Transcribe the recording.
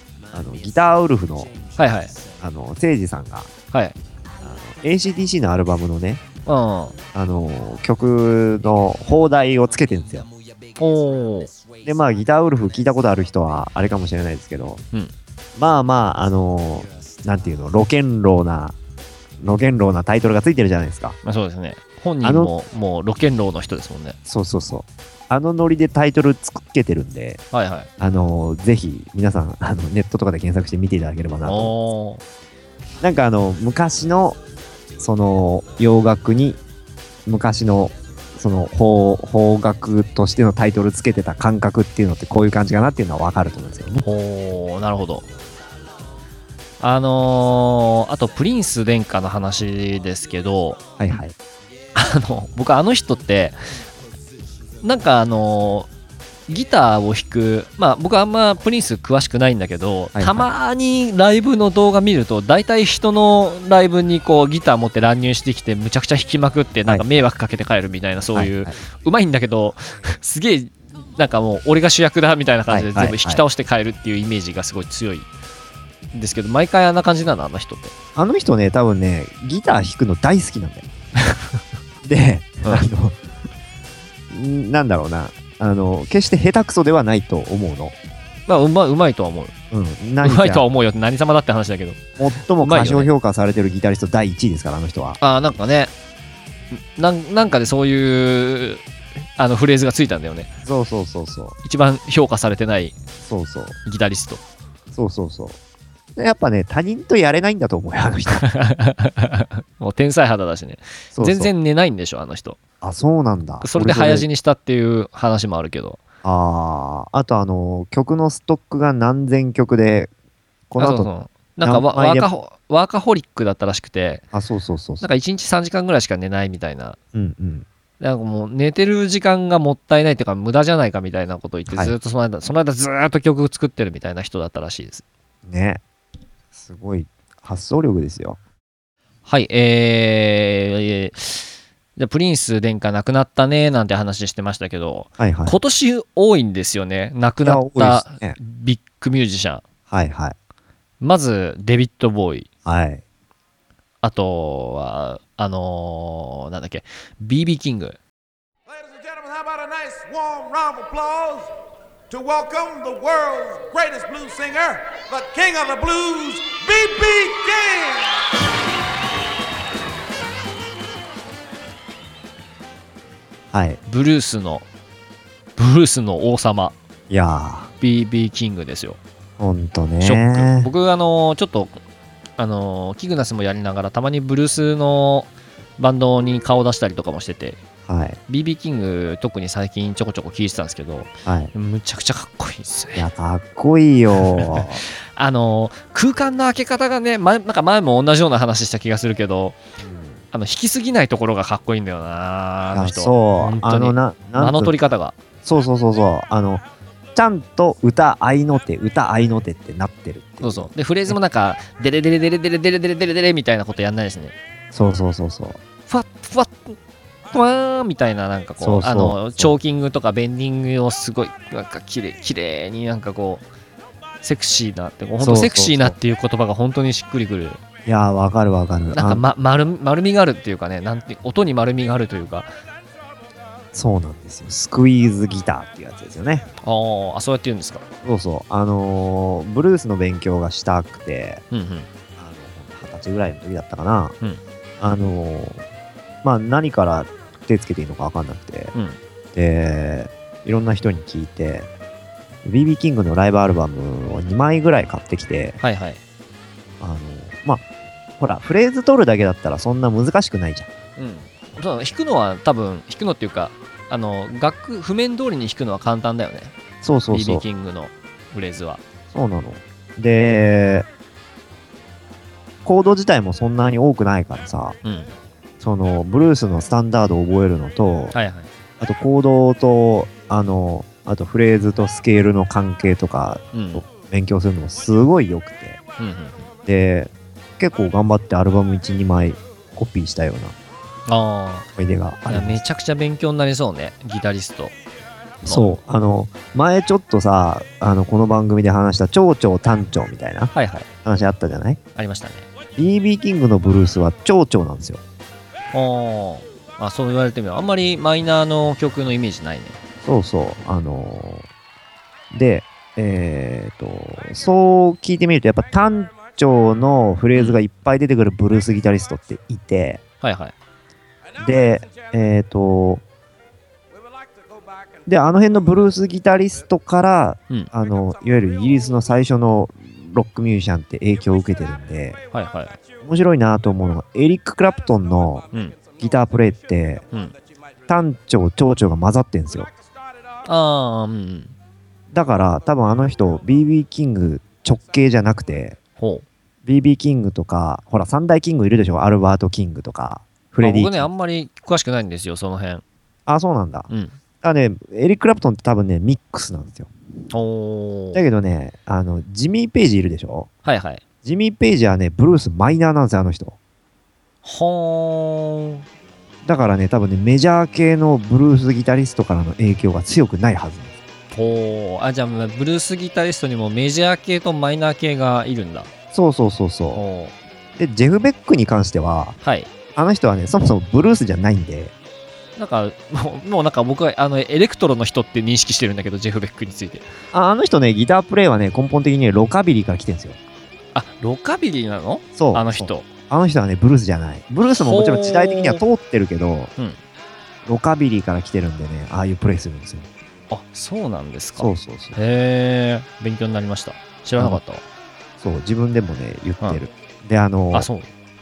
あのギターウルフの、いはいあの、誠治さんが、はいあの ACDC のアルバムのね、うんおあの曲の放題をつけてるんですよ。おーで、まあ、ギターウルフ聞いたことある人はあれかもしれないですけど、うんまあまあ、あのなんていうの、ロケンローな、ロケンローなタイトルがついてるじゃないですか。まあ、そうですね。本人あももうロケンローの人ですもんね。そうそうそう。あのノリでタイトルつけてるんで、はいはい。あのぜひ皆さんあの、ネットとかで検索して見ていただければなと。おーなんかあの、昔の、その、洋楽に、昔の、その邦、邦楽としてのタイトルつけてた感覚っていうのってこういう感じかなっていうのはわかると思うんですよね。おーなるほど。あのーあとプリンス殿下の話ですけど、 はいはい。あの僕あの人ってなんかあのギターを弾く、まあ、僕あんまプリンス詳しくないんだけど、いはいたまにライブの動画見ると大体人のライブにこうギター持って乱入してきてむちゃくちゃ弾きまくってなんか迷惑かけて帰るみたいな、そういう、はいはうまいんだけどすげえなんかもう俺が主役だみたいな感じではい全はい部引き倒して帰るっていうイメージがすごい強いんですけど毎回あんな感じなのあの人って。あの人ね、多分ね、ギター弾くの大好きなんだよ。で、うんあの、んなんだろうな、あの、決して下手くそではないと思うの。まあ、うまうまいとは思う。うん。う何まいとはか、思うよって何様だって話だけど。最も過小評価されてるギタリスト第1位ですから、あの人は。ああ、なんかね、なんなんかでそういうあのフレーズがついたんだよね。そうそうそうそう。一番評価されてないそうそう。ギタリスト。そうそうそう。でやっぱね、他人とやれないんだと思うよ、あ の人。そうもう天才肌だしね。そう全。然寝ないんでしょ、あの人。あ、そうなんだ。それで早死に。にしたっていう話もあるけど。ああ、あとあの、曲のストックが何千曲で、このあそう後、そうなんかワ何枚ワーでカホワーカホリックだったらしくて、あ、そうそうそうそなんう。か1日3時間ぐらいしか寝ないみたいな。うんうん。なんかもう寝てる時間がもったいないというか無駄じゃないかみたいなことを言ってはいずっとその間、その間ずーっと曲作ってるみたいな人だったらしいです。ね。すごい発想力ですよ。はい、えー、じゃあプリンス殿下亡くなったねなんて話してましたけど、はいはい。今年多いんですよね、亡くなっいやた多いですねビッグミュージシャン。はいはい。まず、デビッド・ボーイ。はい。あとは、あのーなんだっけ、BB キング。 Ladies and gentlemen, how about a nice warm round of applause to welcome the world's greatest blues singer, the king of the blues, B.B. King! はい。ブルースの、ブルースの王様、いやー、 BB キングですよ。ほんとね。ショック。僕、あのーちょっと、あのーキグナスもやりながら、たまにブルースのバンドに顔出したりとかもしてて、はい。 BB キング特に最近ちょこちょこ聞いてたんですけどはい。むちゃくちゃかっこいいですいねや、かっこいい よ。あの空間の開け方がね前なんか前も同じような話した気がするけどあの引きすぎないところがかっこいいんだよなあのあ人そう。ああの、のな、な間んのと取り方がそうそうそうそう。あの、ちゃんと歌合いの手、歌合いの手ってなってるっていそうそうでフレーズもなんかデレデレデレデレデレデレデレデレみたいなことやんないですねそうそうそうそう。ふわっふわっふわーみたいななんかこうそうそうあのチョーキングとかベンディングをすごいなんか綺麗綺麗になんかこうセクシーなって本そうそう当そうセクシーなっていう言葉が本当にしっくりくるいやー、わかるわかる。なんあか、ま、丸み丸みがあるっていうかねなんて音に丸みがあるというかそうなんですよ。スクイーズギターっていうやつですよね。あーあそうやって言うんですかそうそう。あのーブルースの勉強がしたくて、うんうんあの二十歳ぐらいの時だったかな。うんあのーまあ、何から手つけていいのかわかんなくて、うんで、いろんな人に聞いて、BB キングのライブアルバムを2枚ぐらい買ってきて、はいはいあの、まあ、ほら、フレーズ取るだけだったらそんな難しくないじゃん。うんそう弾くのは多分弾くのっていうかあの楽譜面通りに弾くのは簡単だよねそうそうそう BB。キングのフレーズはそうなの。で、コード自体もそんなに多くないからさ、うんその、ブルースのスタンダードを覚えるのと、はいはいあとコードと、あの、あとフレーズとスケールの関係とかうんうんうん勉強するのもすごい良くて、うんで、結構頑張ってアルバム1、2枚コピーしたようなあ思い出がああいるやんでめちゃくちゃ勉強になりそうねギタリストす。そう、あの、前ちょっとさ、あの、この番組で話した長調短調みたいなはいはい話あったじゃないありましたね ?BB キングのブルースは長調なんですよ。ああそう言われてみればあんまりマイナーの曲のイメージないねそうそう、あのーで、えっ、と、そう聞いてみると、やっぱ単調のフレーズがいっぱい出てくるブルースギタリストっていて、はいはいで、えっ、と、で、あの辺のブルースギタリストから、うんあの、いわゆるイギリスの最初のロックミュージシャンって影響を受けてるんで、はいはい面白いなと思うのが、エリック・クラプトンのうんギタープレイって、うん単調、長調が混ざってんですよ。ああうんうんだから、多分あの人、BB キング直系じゃなくて、ほう BB キングとか、ほら、三大キングいるでしょ、アルバート・キングとか、フレディあ僕ねあんまり詳しくないんですよその辺あ、そうなんだ。うんあね、エリック・クラプトンって多分ね、ミックスなんですよ。おだけどね、あの、ジミー・ペイジいるでしょはいはい。ジミー・ペイジはね、ブルースマイナーなんですよ、あの人。ほーん。だからね、多分ね、メジャー系のブルースギタリストからの影響が強くないはずなんです。ほー。あ、じゃあ、ブルースギタリストにもメジャー系とマイナー系がいるんだ。そうそうそうそほー。う。で、ジェフ・ベックに関しては、はい。あの人はね、そもそもブルースじゃないんで、なんか、もう、もうなんか僕は、あの、エレクトロの人って認識してるんだけど、ジェフ・ベックについて。ああの人ね、ギタープレイはね、根本的にねロカビリーから来てるんですよ。あ、ロカビリーなのそう。あのそう。人。あの人はね、ブルースじゃない。ブルースももちろん時代的には通ってるけど、うんロカビリーから来てるんでね、ああいうプレイするんですよ。あ、そうなんですか。そうそうそう。へー。勉強になりました。知らなかったわ。そう、自分でもね、言ってる。で、あの、あそう